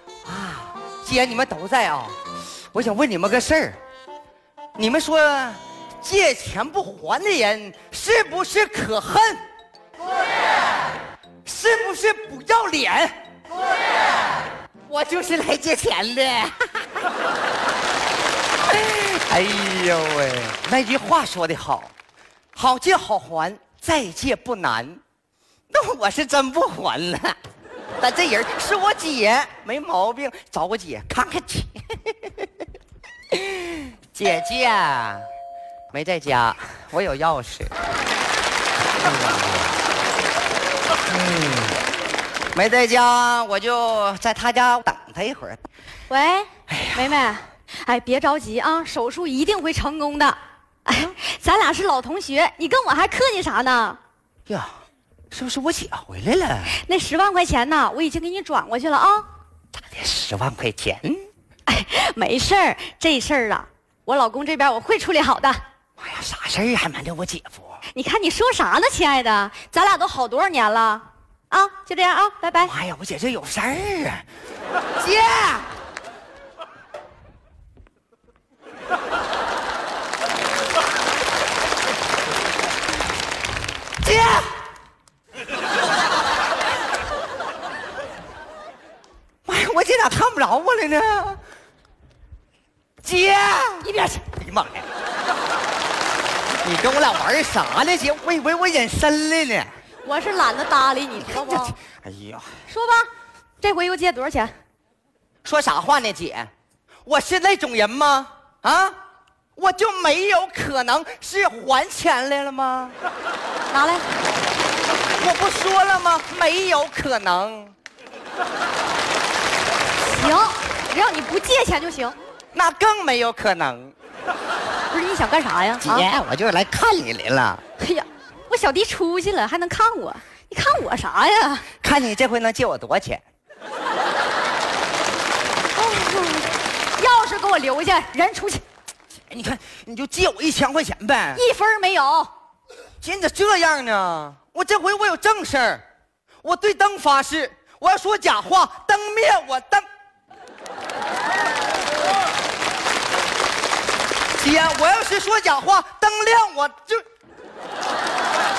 啊，既然你们都在啊，我想问你们个事儿。你们说，借钱不还的人是不是可恨？不是。是不是不要脸？不是。我就是来借钱的。哎呦喂，那句话说得好，好借好还，再借不难。那我是真不还了。但这人是我姐，没毛病，找我姐看看去。姐姐没在家，我有钥匙。嗯，没在家，我就在他家等他一会儿。喂，梅梅，哎，别着急啊，手术一定会成功的。哎，咱俩是老同学，你跟我还客气啥呢？呀，是不是我姐回来了？那十万块钱呢，我已经给你转过去了啊。咋的？十万块钱？哎，没事儿，这事儿啊。我老公这边我会处理好的。妈呀，啥事儿还瞒着我姐夫？你看你说啥呢，亲爱的？咱俩都好多少年了，啊，就这样啊，拜拜。妈呀，我姐这有事儿啊，姐，妈呀，我姐咋看不着我了呢？姐，一边去！哎呀妈呀！你跟我俩玩啥呢，姐？我以为我隐身了呢。我是懒得搭理你，知道不？哎呀，说吧，这回又借多少钱？说啥话呢，姐？我是那种人吗？啊，我就没有可能是还钱来了吗？拿来！我不说了吗？没有可能。行，只要你不借钱就行。那更没有可能。不是你想干啥呀？姐，我就是来看你来了。哎呀，我小弟出去了，还能看我？你看我啥呀？看你这回能借我多少钱？钥匙给我留下，人出去。你看，你就借我一千块钱呗。一分没有。姐，你咋这样呢？我这回我有正事儿，我对灯发誓，我要说假话，灯灭我灯。姐，我要是说假话，灯亮我就